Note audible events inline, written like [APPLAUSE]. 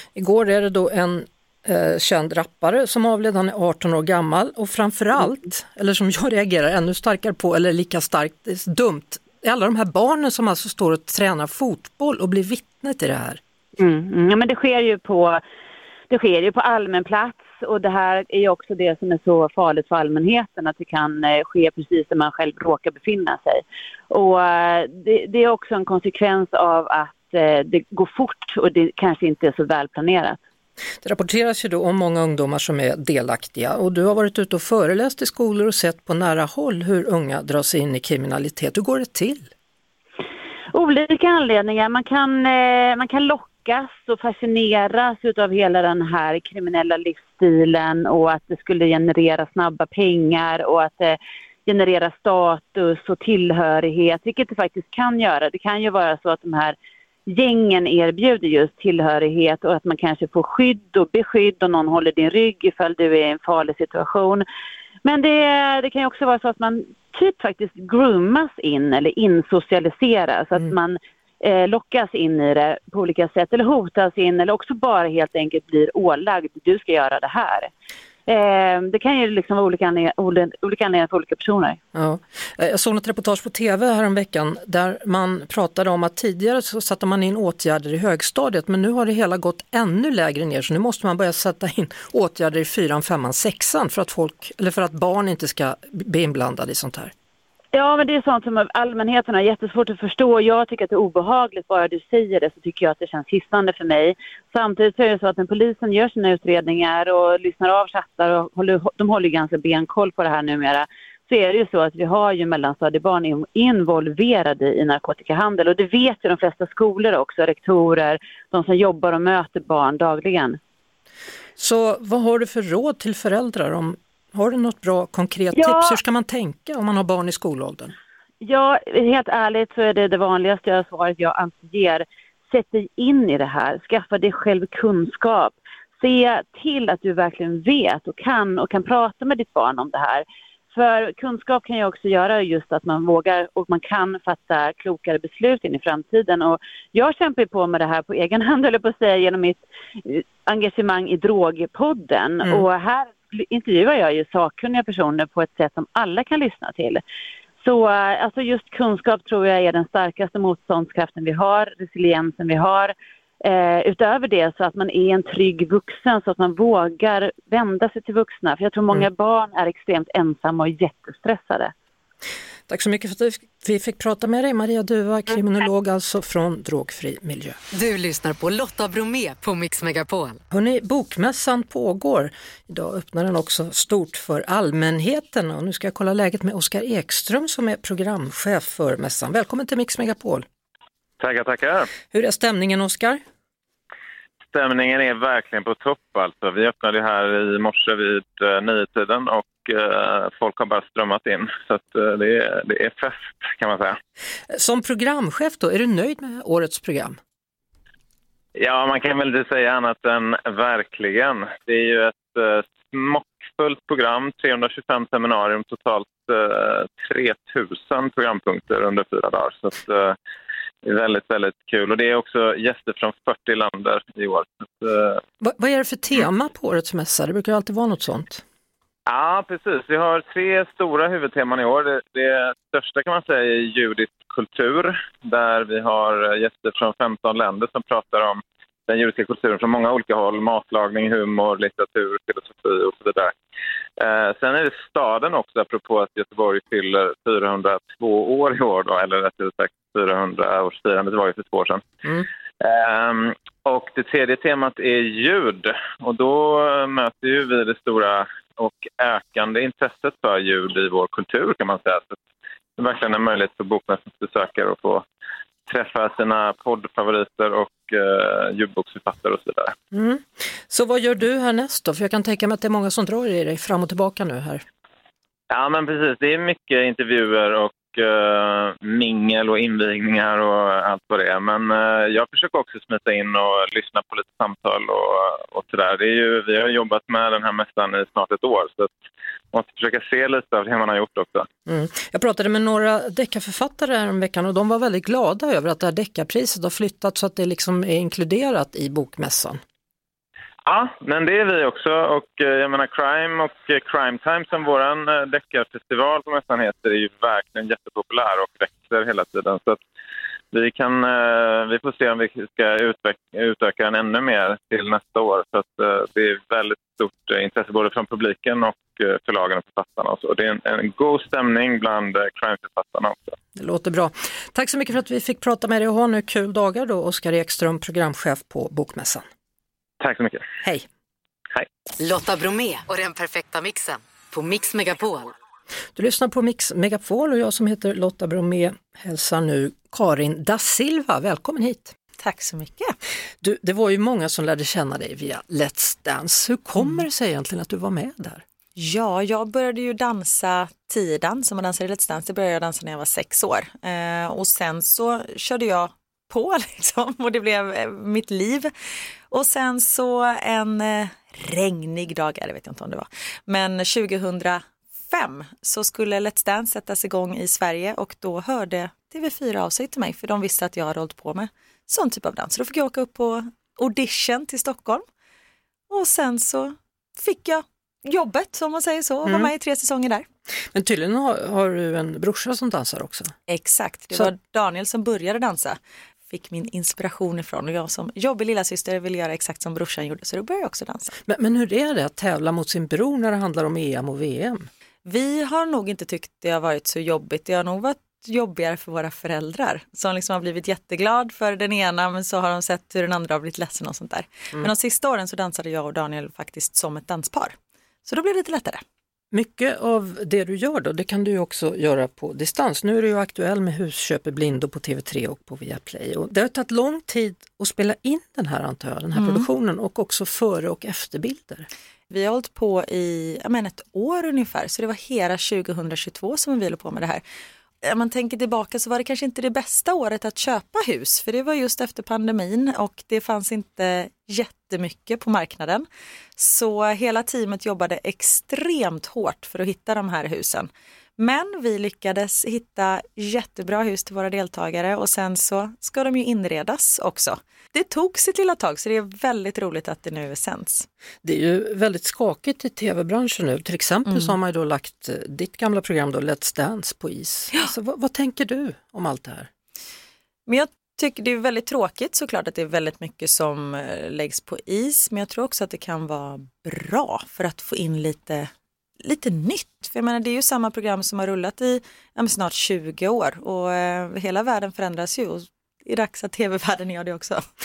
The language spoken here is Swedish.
Igår är det då en eh, känd rappare som avled, han är 18 år gammal och framförallt, eller som jag reagerar ännu starkare på, eller lika starkt, det är dumt, är alla de här barnen som alltså står och tränar fotboll och blir vittne till det här. Mm, mm, ja, men det sker ju på det sker ju på allmän plats och det här är ju också det som är så farligt för allmänheten att det kan eh, ske precis där man själv råkar befinna sig. Och eh, det, det är också en konsekvens av att det går fort och det kanske inte är så välplanerat. Det rapporteras ju då om många ungdomar som är delaktiga och du har varit ute och föreläst i skolor och sett på nära håll hur unga dras in i kriminalitet. Hur går det till? Olika anledningar. Man kan, eh, man kan lockas och fascineras utav hela den här kriminella livsstilen och att det skulle generera snabba pengar och att eh, det genererar status och tillhörighet, vilket det faktiskt kan göra. Det kan ju vara så att de här gängen erbjuder just tillhörighet och att man kanske får skydd och beskydd och någon håller din rygg ifall du är i en farlig situation. Men det, det kan ju också vara så att man typ faktiskt groomas in eller insocialiseras, att man eh, lockas in i det på olika sätt eller hotas in eller också bara helt enkelt blir ålagd, du ska göra det här. Eh, det kan ju liksom vara olika anledningar, olika anledningar för olika personer. Ja. Eh, jag såg ett reportage på tv häromveckan där man pratade om att tidigare så satte man in åtgärder i högstadiet men nu har det hela gått ännu lägre ner så nu måste man börja sätta in åtgärder i fyran, femman, sexan för att, folk, eller för att barn inte ska bli inblandade i sånt här. Ja, men det är sånt som allmänheten har jättesvårt att förstå. Jag tycker att det är obehagligt. Bara du säger det så tycker jag att det känns hissnande för mig. Samtidigt så är det så att när polisen gör sina utredningar och lyssnar av chattar och håller, de håller ganska benkoll på det här numera så är det ju så att vi har ju mellanstadiebarn involverade i narkotikahandel och det vet ju de flesta skolor också, rektorer, de som jobbar och möter barn dagligen. Så vad har du för råd till föräldrar? om har du något bra konkret Ja. tips? Hur ska man tänka om man har barn i skolåldern? Ja, helt ärligt så är det det vanligaste svaret jag alltid ger. Sätt dig in i det här, skaffa dig själv kunskap. Se till att du verkligen vet och kan och kan prata med ditt barn om det här. För kunskap kan ju också göra just att man vågar och man kan fatta klokare beslut in i framtiden. Och jag kämpar ju på med det här på egen hand, eller på att säga, genom mitt eh, engagemang i Drogpodden. Mm. Och här intervjuar jag ju sakkunniga personer på ett sätt som alla kan lyssna till. Så eh, alltså just kunskap tror jag är den starkaste motståndskraften vi har, resiliensen vi har. Eh, utöver det så att man är en trygg vuxen så att man vågar vända sig till vuxna. För jag tror många barn är extremt ensamma och jättestressade. Tack så mycket för att vi fick prata med dig, Maria Duva, kriminolog alltså från Drogfri miljö. Du lyssnar på Lotta Bromé på Mix Megapol. Hörrni, bokmässan pågår. Idag öppnar den också stort för allmänheten och nu ska jag kolla läget med Oskar Ekström som är programchef för mässan. Välkommen till Mix Megapol. Tackar, tackar. Hur är stämningen Oskar? Stämningen är verkligen på topp. Alltså. Vi öppnade här i morse vid eh, niotiden och eh, folk har bara strömmat in. Så eh, det, är, det är fest kan man säga. Som programchef då, är du nöjd med årets program? Ja, man kan väl inte säga annat än verkligen. Det är ju ett eh, smockfullt program, 325 seminarium, totalt eh, 3000 programpunkter under fyra dagar. Så att, eh, det är väldigt, väldigt kul. Och det är också gäster från 40 länder i år. Så eh, Va, vad är det för tema på årets mässa? Det brukar alltid vara något sånt. Ja, precis. Vi har tre stora huvudteman i år. Det, det största kan man säga är judisk kultur, där vi har gäster från 15 länder som pratar om den judiska kulturen från många olika håll. Matlagning, humor, litteratur, filosofi och så vidare. Eh, sen är det staden också, apropå att Göteborg fyller 402 år i år, då, eller rättare sagt 400-årsfirandet var ju för två år sedan. Mm. Ehm, och det tredje temat är ljud. Och då möter ju vi det stora och ökande intresset för ljud i vår kultur kan man säga. Så det är verkligen en möjlighet för bokmässans besökare att få träffa sina poddfavoriter och eh, ljudboksförfattare och så vidare. Mm. Så vad gör du härnäst då? För jag kan tänka mig att det är många som drar i dig fram och tillbaka nu här. Ja, men precis. Det är mycket intervjuer och eh, mingel och invigningar och allt vad det är. Men eh, jag försöker också smita in och lyssna på lite samtal och, och sådär. Det är ju, vi har jobbat med den här mässan i snart ett år så att man måste försöka se lite av det man har gjort också. Mm. Jag pratade med några deckarförfattare häromveckan veckan och de var väldigt glada över att det här deckarpriset har flyttat så att det liksom är inkluderat i bokmässan. Ja, men det är vi också. Och eh, jag menar Crime och eh, Crime Time som vår eh, deckarfestival på mässan heter är ju verkligen jättepopulär och växer hela tiden. Så att vi, kan, vi får se om vi ska utöka den ännu mer till nästa år. Så att, det är väldigt stort intresse både från publiken och förlagen och författarna. Och så. Det är en, en god stämning bland crimeförfattarna också. Det låter bra. Tack så mycket för att vi fick prata med dig och ha nu kul dagar då, Oskar Ekström, programchef på Bokmässan. Tack så mycket. Hej! Hej. Lotta Bromé och den perfekta mixen på Mix Megapol. Du lyssnar på Mix Megapol och jag som heter Lotta Bromé hälsar nu Karin da Silva. Välkommen hit! Tack så mycket. Du, det var ju många som lärde känna dig via Let's Dance. Hur kommer det sig egentligen att du var med där? Ja, jag började ju dansa tiodans, som man dansar i Let's Dance, det började jag dansa när jag var sex år. Eh, och sen så körde jag på [LAUGHS] liksom och det blev eh, mitt liv. Och sen så en eh, regnig dag, det vet jag inte om det var, men 2005 så skulle Let's Dance sättas igång i Sverige och då hörde TV4 av sig till mig för de visste att jag hade hållit på med sån typ av dans. Så då fick jag åka upp på audition till Stockholm och sen så fick jag jobbet om man säger så och var med i tre säsonger där. Men tydligen har, har du en brorsa som dansar också. Exakt, det Så- var Daniel som började dansa. Fick min inspiration ifrån och jag som jobbig lilla syster ville göra exakt som brorsan gjorde så då började jag också dansa. Men, men hur är det att tävla mot sin bror när det handlar om EM och VM? Vi har nog inte tyckt det har varit så jobbigt, det har nog varit jobbigare för våra föräldrar som liksom har blivit jätteglad för den ena men så har de sett hur den andra har blivit ledsen och sånt där. Men de sista åren så dansade jag och Daniel faktiskt som ett danspar. Så då blev det lite lättare. Mycket av det du gör då, det kan du ju också göra på distans. Nu är du ju aktuell med Husköp i blindo på TV3 och på Viaplay. Och det har tagit lång tid att spela in den här antar jag, den här produktionen och också före och efterbilder. Vi har hållit på i ja, men ett år ungefär, så det var hela 2022 som vi höll på med det här. Om man tänker tillbaka så var det kanske inte det bästa året att köpa hus, för det var just efter pandemin och det fanns inte jättemycket på marknaden. Så hela teamet jobbade extremt hårt för att hitta de här husen. Men vi lyckades hitta jättebra hus till våra deltagare och sen så ska de ju inredas också. Det tog sitt lilla tag så det är väldigt roligt att det nu sänds. Det är ju väldigt skakigt i tv-branschen nu. Till exempel så har man ju då lagt eh, ditt gamla program då, Let's Dance på is. Alltså, vad, vad tänker du om allt det här? Men jag tycker det är väldigt tråkigt såklart att det är väldigt mycket som eh, läggs på is. Men jag tror också att det kan vara bra för att få in lite, lite nytt. För jag menar det är ju samma program som har rullat i ja, snart 20 år och eh, hela världen förändras ju. Och det är dags att tv-världen gör det också.